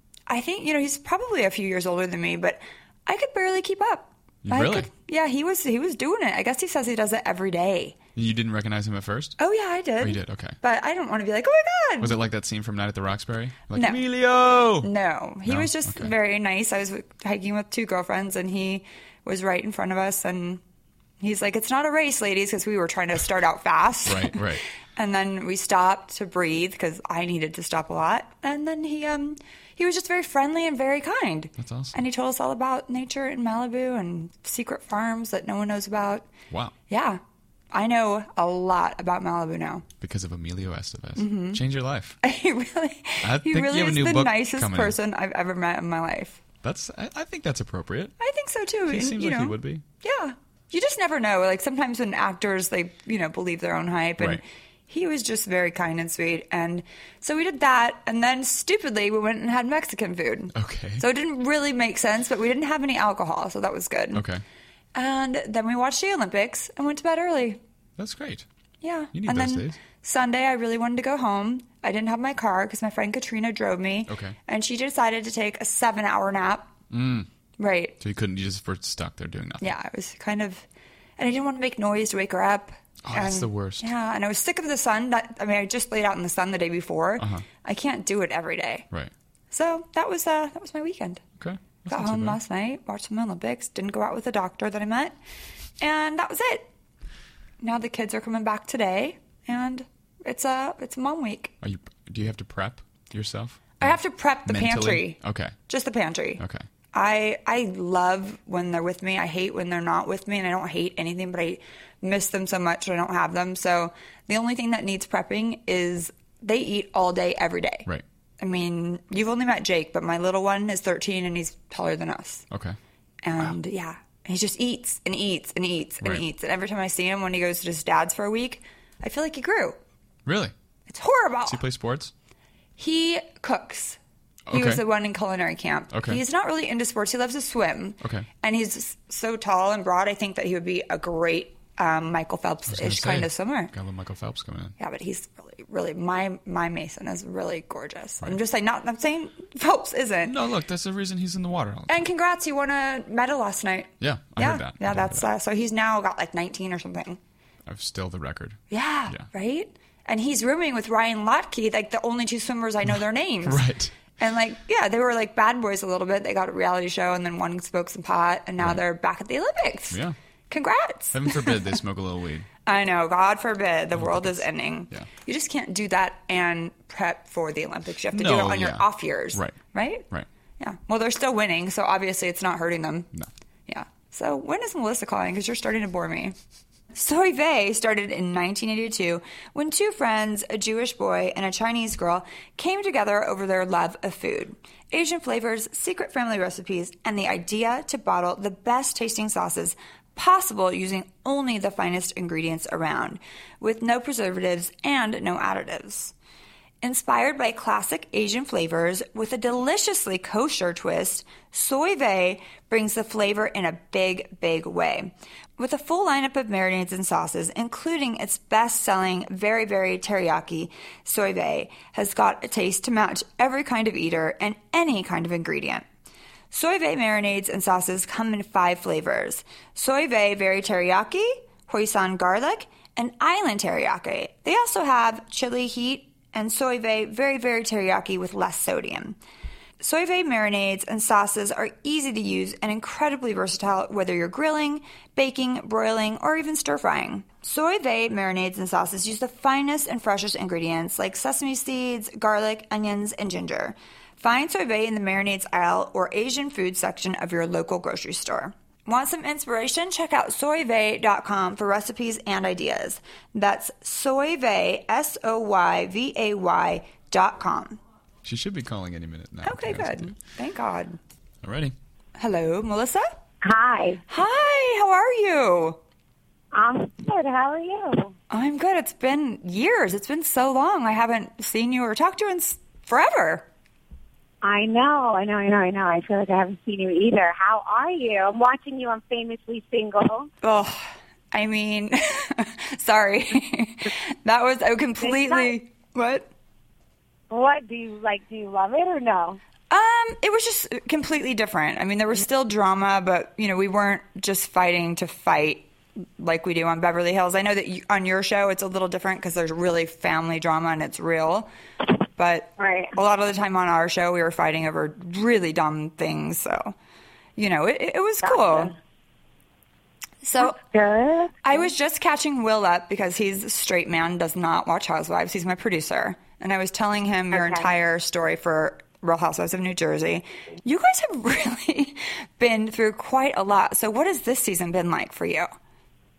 I think you know he's probably a few years older than me, but I could barely keep up. Really? could- yeah, he was he was doing it. I guess he says he does it every day. You didn't recognize him at first? Oh yeah, I did. Oh, you did? Okay. But I don't want to be like, oh my god. Was it like that scene from Night at the Roxbury? Like, No. Emilio! No, he No? was just Okay. very nice. I was hiking with two girlfriends, and he was right in front of us. And he's like, "It's not a race, ladies," because we were trying to start out fast. Right, right. and then we stopped to breathe because I needed to stop a lot. And then he um he was just very friendly and very kind. That's awesome. And he told us all about nature in Malibu and secret farms that no one knows about. Wow. Yeah, I know a lot about Malibu now. Because of Emilio Estevez. Change your life. He really, I he think you really have a is new the nicest person I've ever met in my life. That's. I, I think that's appropriate. I think so too. He And, seems like know, he would be. Yeah, you just never know. Like sometimes when actors, they you know believe their own hype, and Right. He was just very kind and sweet. And so we did that, and then stupidly we went and had Mexican food. Okay. So it didn't really make sense, but we didn't have any alcohol, so that was good. Okay. And then we watched the Olympics and went to bed early. That's great. Yeah. You need and those then days. Sunday, I really wanted to go home. I didn't have my car because my friend Katrina drove me. Okay. And she decided to take a seven-hour nap. Mm. Right. So you couldn't. You just were stuck there doing nothing. yeah, I was kind of, and I didn't want to make noise to wake her up. Oh, that's And- the worst. Yeah, and I was sick of the sun. That I mean, I just laid out in the sun the day before. Uh-huh. I can't do it every day. Right. So that was uh, that was my weekend. Okay. That's Got home last night, watched some Olympics, didn't go out with the doctor that I met, and that was it. Now the kids are coming back today, and it's a it's mom week. Are you? Do you have to prep yourself? I have to prep the Mentally? pantry. Okay. Just the pantry. Okay. I I love when they're with me. I hate when they're not with me, and I don't hate anything, but I miss them so much I don't have them. So the only thing that needs prepping is they eat all day every day. Right. I mean, you've only met Jake, but my little one is 13 and he's taller than us. Okay. And yeah, he just eats and eats and eats and Right. eats. And every time I see him when he goes to his dad's for a week, I feel like he grew. Really? It's horrible. Does he play sports? He cooks. He Okay. was the one in culinary camp. Okay. He's not really into sports. He loves to swim. Okay. And he's so tall and broad. I think that he would be a great um, Michael Phelps ish kind of swimmer. Got a little Michael Phelps coming in. Yeah, but he's really, really my my Mason is really gorgeous. I'm just like not. I'm saying Phelps isn't. No, look, that's the reason he's in the water. all the time. And congrats, you won a medal last night. Yeah, I yeah, heard that. Yeah, that's hear uh, so he's now got like 19 or something. I've still the record. Yeah, Yeah. right. And he's rooming with Ryan Lochte, like the only two swimmers I know their names. Right. And like, yeah, they were like bad boys a little bit. They got a reality show, and then one spoke some pot, and now Right. they're back at the Olympics. Yeah. Congrats. Heaven forbid they smoke a little weed. I know. God forbid the world is ending. Yeah. You just can't do that and prep for the Olympics. You have to do it on your off years. Right. Right? Right. Yeah. Well, they're still winning, so obviously it's not hurting them. No. Yeah. So when is Melissa calling? Because you're starting to bore me. Soy Vay started in 1982 when two friends, a Jewish boy and a Chinese girl, came together over their love of food, Asian flavors, secret family recipes, and the idea to bottle the best tasting sauces possible using only the finest ingredients around, with no preservatives and no additives. Inspired by classic Asian flavors with a deliciously kosher twist, Soy Vay brings the flavor in a big, big way. With a full lineup of marinades and sauces, including its best selling very, very teriyaki, Soy Vay has got a taste to match every kind of eater and any kind of ingredient. Soy Vay marinades and sauces come in five flavors Soy Vay Very Teriyaki, Hoisin Garlic, and Island Teriyaki. They also have chili heat and Soy Vay Very Very Teriyaki with less sodium. Soy Vay marinades and sauces are easy to use and incredibly versatile whether you're grilling, baking, broiling, or even stir frying. Soy Vay marinades and sauces use the finest and freshest ingredients like sesame seeds, garlic, onions, and ginger. Find Soy Vay in the marinades aisle or Asian food section of your local grocery store. Want some inspiration? Check out soyvay.com for recipes and ideas. That's soyvay, S O Y V A Y dot com. She should be calling any minute now. Okay, to be honest good. Thank God. you. Alrighty. Hello, Melissa? Hi. Hi, how are you? I'm good. How are you? I'm good. It's been years. It's been so long. I haven't seen you or talked to you in forever. I know, I know, I know, I know. I feel like I haven't seen you either. How are you? I'm watching you on Famously Single. Oh, I mean, sorry. that was a completely. What? What do you like? Do you love it or no? Um, it was just completely different. I mean, there was still drama, but you know, we weren't just fighting to fight like we do on Beverly Hills. I know that you, on your show it's a little different because there's really family drama and it's real. But Right. a lot of the time on our show, we were fighting over really dumb things. So, you know, it, it was cool. So I was just catching Will up because he's a straight man, does not watch Housewives. He's my producer. And I was telling him your entire story for Real Housewives of New Jersey. You guys have really been through quite a lot. So, what has this season been like for you?